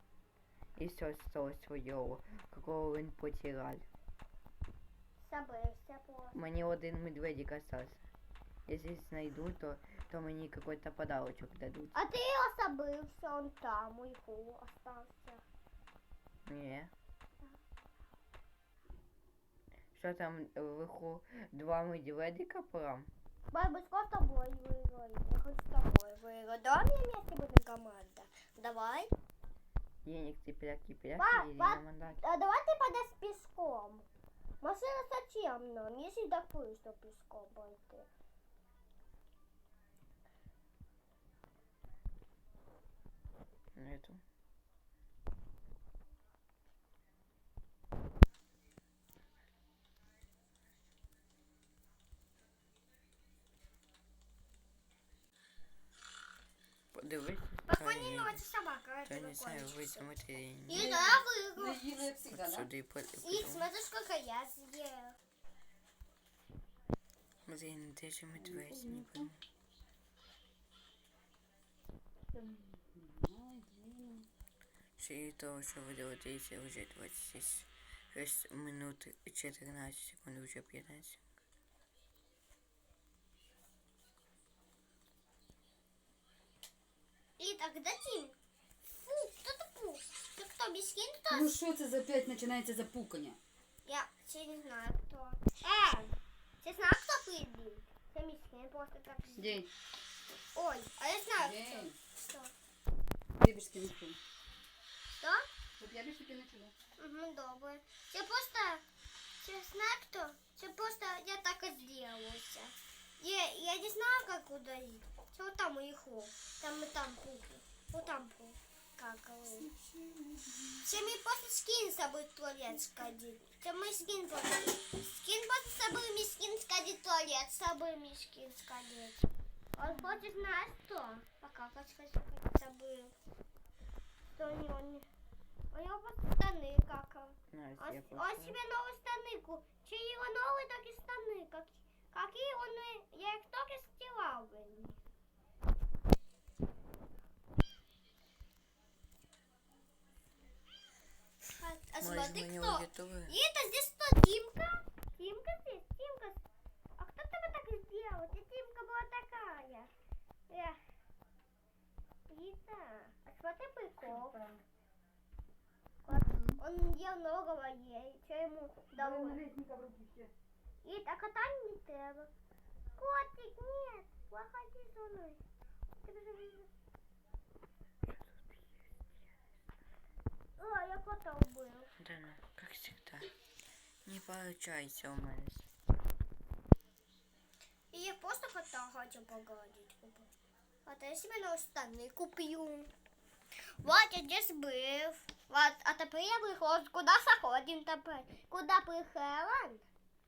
І ось того свого, какого он потерял. Забывся просто. Мені один медведик остався. Если найду, то, то мне какой-то подарочек дадут. А ти особився, он там, у яку остався. Не. Що там вверху два медведика прям? Бабушка с тобой выиграли. Я хочу с тобой выиграть. Давай мне вместе будем команда. Давай. Денег или па- на мандаке? А давай ты подай с песком. Машина зачем нам, если такую, что песком будет? Нету. Я это не знаю, вы смотрели. И я выиграл. Не їла, як завжди, да? Сюда и И потом. смотри, сколько я съел. Блин, ты же медведь, не пойму. Ще того, що ви дивитеся вже 26 минут і 14 секунд, вже 15. И тогда Тим. Фу, кто ты пу? Ты кто, ну что, это це за п'ять починається запукання? Я ще не знаю, кто. Эй! Ти знав, хто прийде? Це я просто так жив. День. Ой, а я знаю, День. хто. Що? Єбішки не чула. Що? Я більше таки не. Угу, добрый. Я просто... Це знаю, кто. Це просто я так і зробилося. Я, я не знаю, як ударити. Что там і хлоп. Там и там пук, вот там пухи. Как его. Це ми просто скин с собой в туалет сходить. Це ми скин просто. Скин просто с собой, ми скин сходить в туалет. С собой ми скин сходить. Он хочет знать, что? Пока хочу забыл. Что не он не... А я просто штаны какал. Настя, Он, он себе новые штаны ку. Че его новые, так и штаны. Как, какие он, и- я их только стирал, блин. А, смотри, мені кто? И это здесь кто? Тимка? Тимка здесь? Тимка? А кто тебе так сделал? И Тимка была такая. Эх. Рита, а смотри. Вот Он ел многого ей, что ему дало. И так а там не треба. Котик, нет, выходи со мной. Ты же О, я кота убил. Да ну, как всегда. Не получается у мене. И я просто кота хочу погладить. купить. Вот я себе новые штаны куплю. Вот я здесь был. Вот, а теперь я выхожу. Куда заходим теперь? Куда приехала?